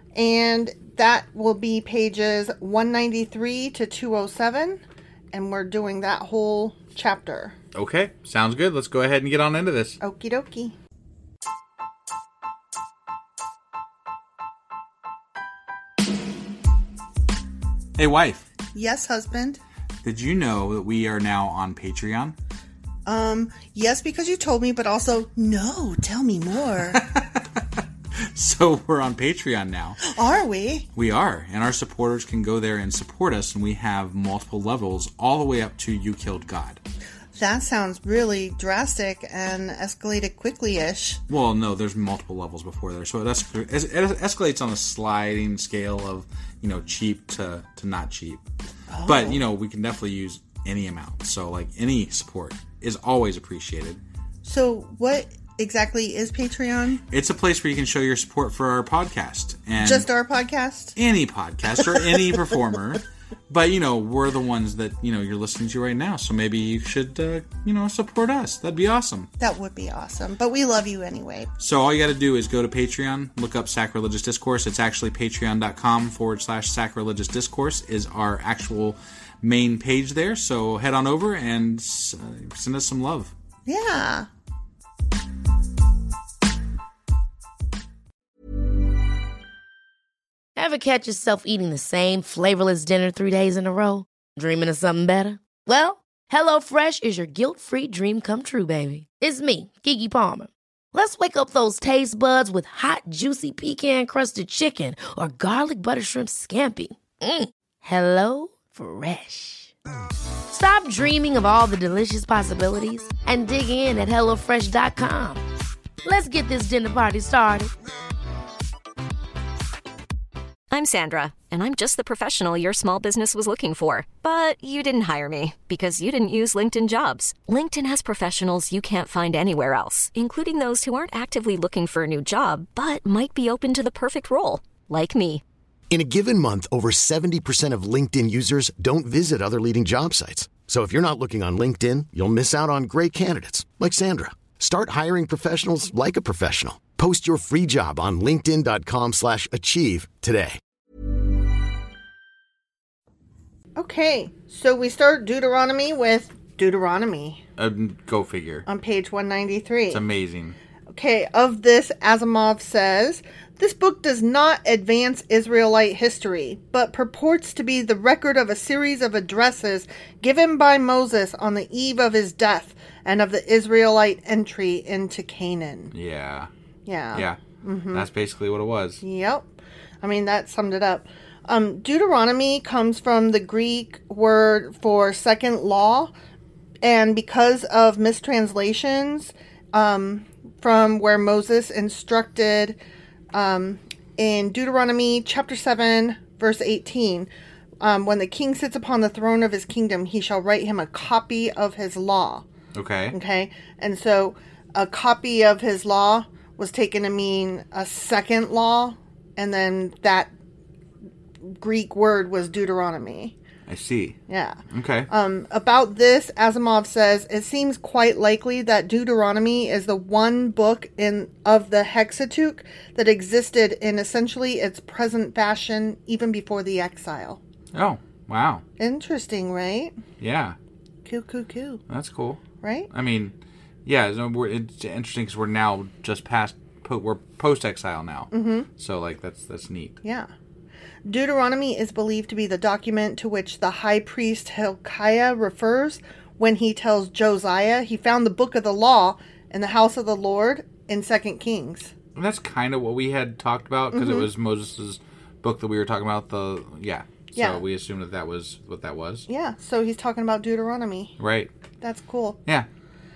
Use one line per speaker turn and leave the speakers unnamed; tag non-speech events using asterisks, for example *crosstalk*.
and that will be pages 193 to 207, and we're doing that whole chapter.
Okay, sounds good. Let's go ahead and get on into this.
Okie dokie.
Hey, wife,
Yes, husband.
did you know that we are now on Patreon? *laughs*
Um, yes, because you told me, but also, no, tell me *laughs* more.
So we're on Patreon now.
are we?
We are, and our supporters can go there and support us, and we have multiple levels all the way up to You Killed God.
That sounds really drastic and escalated quickly ish.
Well, no, there's multiple levels before there, so it, es- it escalates on a sliding scale of you know cheap to to not cheap. But you know we can definitely use any amount, so like any support is always appreciated.
So, what exactly is Patreon?
It's a place where you can show your support for our podcast and
Just our podcast?
any podcast or any performer. But you know, we're the ones that you know you're listening to right now, so maybe you should uh, you know support us. That'd be awesome.
That would be awesome. But we love you anyway.
So all you got to do is go to Patreon, look up Sacrilegious Discourse. It's actually patreon.com forward slash sacrilegious discourse is our actual main page there. So head on over and uh, send us some love.
Yeah.
Ever catch yourself eating the same flavorless dinner three days in a row? Dreaming of something better? Well, HelloFresh is your guilt free dream come true, baby. It's me, Kiki Palmer. Let's wake up those taste buds with hot, juicy pecan crusted chicken or garlic butter shrimp scampi. Mm. Hello Fresh. Stop dreaming of all the delicious possibilities and dig in at HelloFresh.com. Let's get this dinner party started.
I'm Sandra, and I'm just the professional your small business was looking for. But you didn't hire me because you didn't use LinkedIn jobs. LinkedIn has professionals you can't find anywhere else, including those who aren't actively looking for a new job but might be open to the perfect role, like me.
In a given month, over 70% of LinkedIn users don't visit other leading job sites. So if you're not looking on LinkedIn, you'll miss out on great candidates like Sandra. Start hiring professionals like a professional. Post your free job on linkedin.com/achieve slash achieve today.
Okay. So we start Deuteronomy with Deuteronomy
Um, go figure.
on page 193.
It's amazing.
Okay, of this, Asimov says this book does not advance Israelite history, but purports to be the record of a series of addresses given by Moses on the eve of his death and of the Israelite entry into Canaan.
Yeah.
Yeah.
Yeah. That's basically what it was.
Yep. I mean, that summed it up. Um, Deuteronomy comes from the Greek word for second law, and because of mistranslations um, from where Moses instructed um, in Deuteronomy chapter 7, verse 18. Um, when the king sits upon the throne of his kingdom, he shall write him a copy of his law.
Okay.
Okay. And so a copy of his law was taken to mean a second law. And then that Greek word was Deuteronomy.
I see.
Yeah.
Okay.
Um, about this, Asimov says it seems quite likely that Deuteronomy is the one book in of the Hexateuch that existed in essentially its present fashion even before the exile.
oh, wow.
Interesting, right?
Yeah.
Coo, coo, coo.
That's cool.
Right?
I mean, yeah, no, we're, it's interesting because we're now just past, po- we're post exile now. Mm-hmm. So, like, that's that's neat.
Yeah. Deuteronomy is believed to be the document to which the high priest Hilkiah refers when he tells Josiah he found the book of the law in the house of the Lord in 2 Kings.
And that's kind of what we had talked about because
Mm-hmm.
it was Moses' book that we were talking about. The Yeah. So
Yeah.
we assumed that that was what that was.
Yeah, so he's talking about Deuteronomy.
Right.
That's cool.
Yeah.